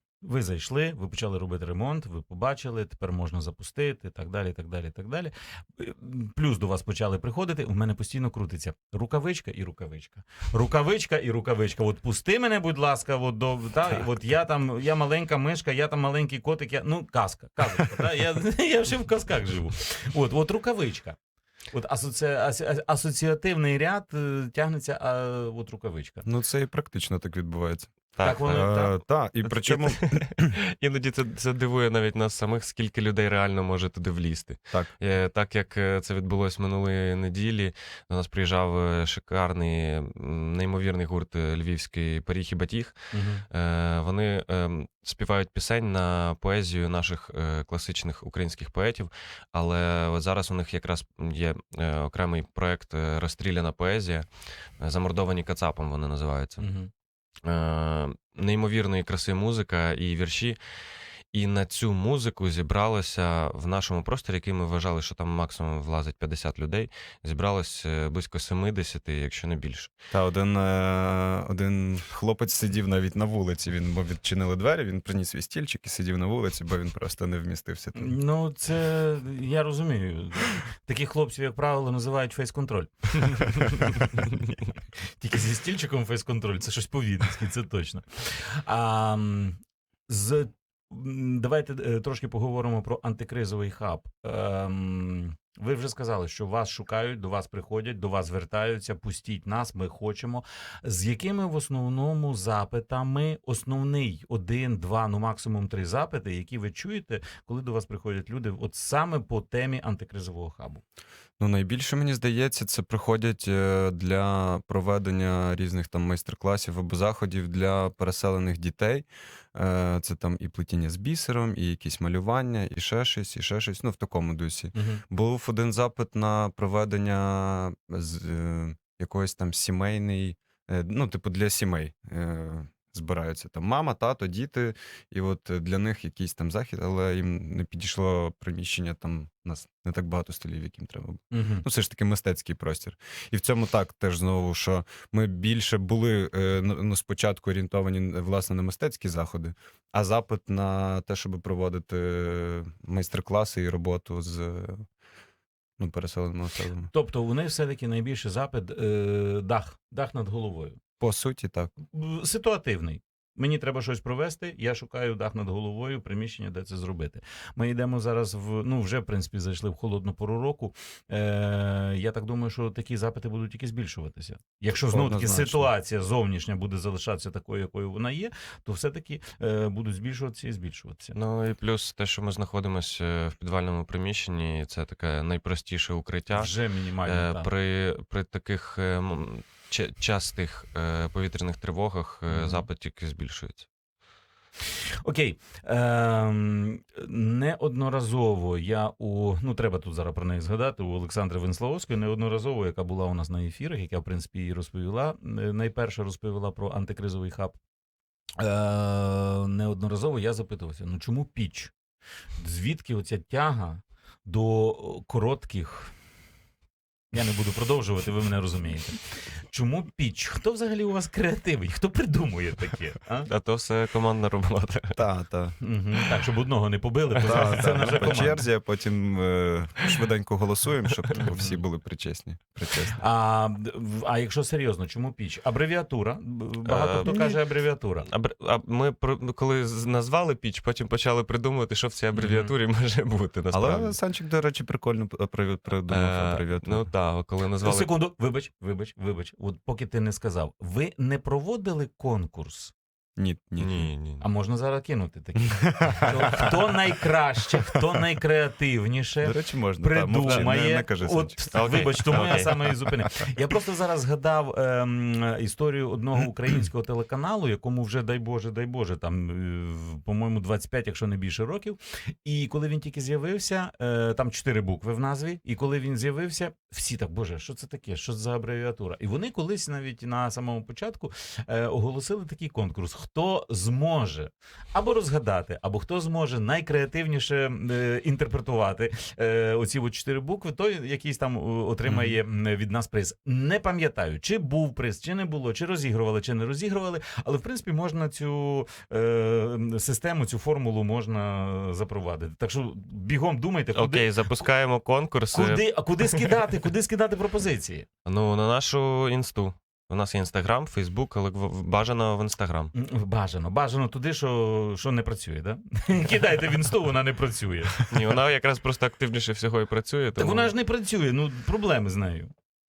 ви зайшли, ви почали робити ремонт, ви побачили, тепер можна запустити, так далі, так далі, так далі. Е, Плюс до вас почали приходити. У мене постійно крутиться рукавичка і рукавичка. Рукавичка і рукавичка. От пусти мене, будь ласка, от до та, Так. от я там, я маленька мишка, я там маленький котик, я ну казка, казочка. Та, я, я ще в казках живу. От, от рукавичка. От асоці... ас- асоціативний ряд е, тягнеться, а от рукавичка. Ну це і практично так відбувається. Так воно- Е, так. та, і причому Іноді це, це дивує навіть нас самих, скільки людей реально може туди влізти. Так. Е, Так як е, це відбулось минулої неділі, до нас приїжджав е, шикарний, неймовірний гурт е, львівський Паріг і Батіг. Угу. Е, Вони ем, співають пісень на поезію наших е, класичних українських поетів. Але от зараз у них якраз є е, окремий проект е, Розстріляна поезія. е, Замордовані Кацапом вони називаються Угу. Е, неймовірної краси музика і вірші. І на цю музику зібралося в нашому просторі, який ми вважали, що там максимум влазить 50 людей. Зібралось е, близько 70, якщо не більше. та один, е, один хлопець сидів навіть на вулиці. Він бо відчинили двері, він приніс свій стільчик і сидів на вулиці, бо він просто не вмістився там. Ну, це я розумію. Таких хлопців, як правило, називають фейс-контроль. Тільки зі стільчиком фейс-контроль це щось по-відницьки, це точно. А, з, давайте е, трошки поговоримо про антикризовий хаб. Ем, ви вже сказали, що вас шукають, до вас приходять, до вас звертаються, пустіть нас, ми хочемо. З якими в основному запитами, основний один, два, ну максимум три запити, які ви чуєте, коли до вас приходять люди, от саме по темі антикризового хабу? Ну, найбільше мені здається, це приходять е, для проведення різних там майстер-класів або заходів для переселених дітей. Е, Це там і плетіння з бісером, і якісь малювання, і ще щось, і ще щось. Ну, в такому дусі. Був один запит на проведення з е, якоїсь там сімейний, е, ну, типу, для сімей. Е, збираються там мама, тато, діти, і от е, для них якийсь там захід, але їм не підійшло приміщення, там у нас не так багато столів, яким треба. Угу. Ну, все ж таки мистецький простір. І в цьому так теж знову, що ми більше були е, ну, ну, спочатку орієнтовані власне на мистецькі заходи, а запит на те, щоб проводити е, майстер-класи і роботу з ну, переселеними особами. Тобто них все-таки найбільший запит е, дах, дах над головою. По суті, так. Ситуативний. Мені треба щось провести, я шукаю дах над головою, приміщення, де це зробити. Ми йдемо зараз в ну вже в принципі зайшли в холодну пору року. Е, я так думаю, що такі запити будуть тільки збільшуватися. Якщо знову таки ситуація зовнішня буде залишатися такою, якою вона є, то все-таки е, будуть збільшуватися і збільшуватися. Ну і плюс те, що ми знаходимося в підвальному приміщенні, це таке найпростіше укриття. Вже мінімально. Е. При, при таких е, м, ча- частих е, повітряних тривогах е, запит тільки збільшується. Окей. Ем, неодноразово я у. Ну, треба тут зараз про неї згадати. У Олександри Венславовської неодноразово, яка була у нас на ефірах, яка, в принципі, її розповіла. е, Найперше розповіла про антикризовий хаб. Е, неодноразово я запитувався: ну чому піч? Звідки оця тяга до коротких. Я не буду продовжувати, ви мене розумієте. Чому піч? Хто взагалі у вас креативить? Хто придумує таке? А? А то все командна робота. Та, та. Мгм. Так, щоб одного не побили, то Та, це та, наша по команда. черзі, а потім е, швиденько голосуємо, щоб типу, всі були причесні. причесні. А, в- а якщо серйозно, чому піч? Абревіатура. Б- Багато Е, хто ні. каже абревіатура. А, бр- а ми про- коли з- назвали піч, потім почали придумувати, що в цій абревіатурі може бути насправді. Але Санчик, до речі, прикольно при- придумав Е, абревіатуру. Ну так, коли назвали Секунду, вибач, вибач, вибач. От поки ти не сказав, ви не проводили конкурс, Ні, ні. Ні, ні. а можна зараз кинути такі. Хто найкраще, хто найкреативніше. До речі, можна. та, мовчи, придумає. не, не кажи, От. Окей, вибач, тому я окей. саме і зупинив. Я просто зараз згадав ем, історію одного українського телеканалу, якому вже дай Боже, дай Боже, там, е, по-моєму, 25, якщо не більше років. І коли він тільки з'явився, е, там чотири букви в назві, і коли він з'явився, всі так, Боже, що це таке? Що це за абревіатура? І вони колись навіть на самому початку е, оголосили такий конкурс: хто зможе або розгадати, або хто зможе найкреативніше е, інтерпретувати е, оці от чотири букви, той якийсь там е, отримає від нас приз. Не пам'ятаю, чи був приз, чи не було, чи розігрували, чи не розігрували. Але в принципі можна цю е, систему, цю формулу можна запровадити. Так що бігом думайте, куди. Окей, запускаємо конкурс. Куди, а куди скидати? Куди скидати пропозиції? Ну, на нашу інсту. У нас є інстаграм, фейсбук, але бажано в інстаграм. Бажано, бажано туди, що, що не працює, да? Кидайте в інсту, вона не працює. Ні, вона якраз просто активніше всього і працює. Так Тому... вона ж не працює, ну проблеми з нею.